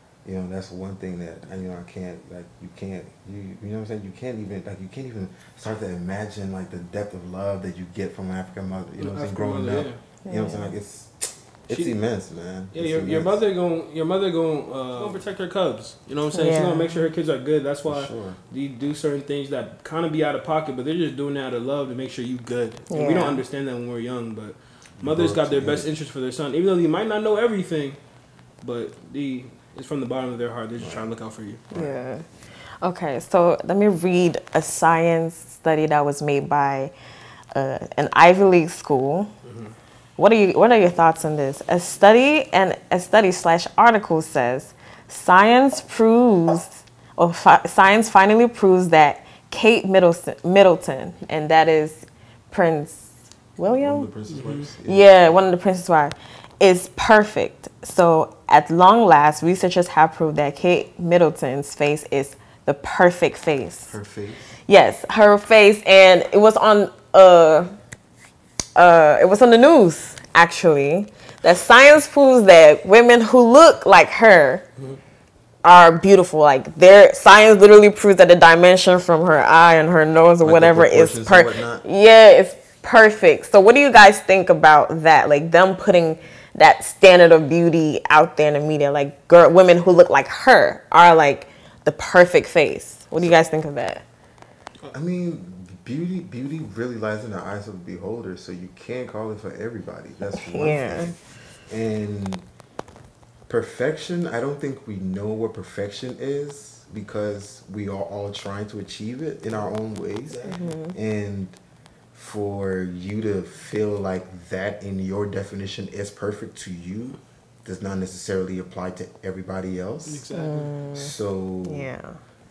you know, that's one thing that I you know I can't like you can't you you know what I'm saying? You can't even like you can't even start to imagine like the depth of love that you get from an African mother. You know what I'm saying? Growing mother, up. yeah. You know what I'm saying? Like it's it's She- immense, man. Yeah, It's your, your mother going your mother going uh, gonna protect her cubs. You know what I'm saying? She's Yeah. gonna make sure her kids are good. That's why sure. you do certain things that kind of be out of pocket, but they're just doing it out of love to make sure you good. And we don't understand that when we're young, but mothers grow got their together. best interest for their son, even though they might not know everything, but the it's from the bottom of their heart. They're just trying to look out for you. Yeah. Okay, so let me read a science study that was made by uh, an Ivy League school. What are you? What are your thoughts on this? A study and a study slash article says science proves, or fi- science finally proves that Kate Middleton, Middleton, and that is Prince William. One of the Princess Wives. Yeah, one of the Prince's wives is perfect. So at long last, researchers have proved that Kate Middleton's face is the perfect face. Her face. Yes, her face, and it was on uh uh it was on the news actually that science proves that women who look like her are beautiful. Like their science literally proves that the dimension from her eye and her nose or Like whatever is perfect. Yeah, it's perfect. So what do you guys think about that? Like them putting that standard of beauty out there in the media, like girl, women who look like her are like the perfect face. What do you guys think of that? I mean, beauty beauty really lies in the eyes of the beholder, so you can't call it for everybody. That's one Yeah. thing. And perfection, I don't think we know what perfection is because we are all trying to achieve it in our own ways. Mm-hmm. And for you to feel like that in your definition is perfect to you does not necessarily apply to everybody else. Exactly. So Yeah.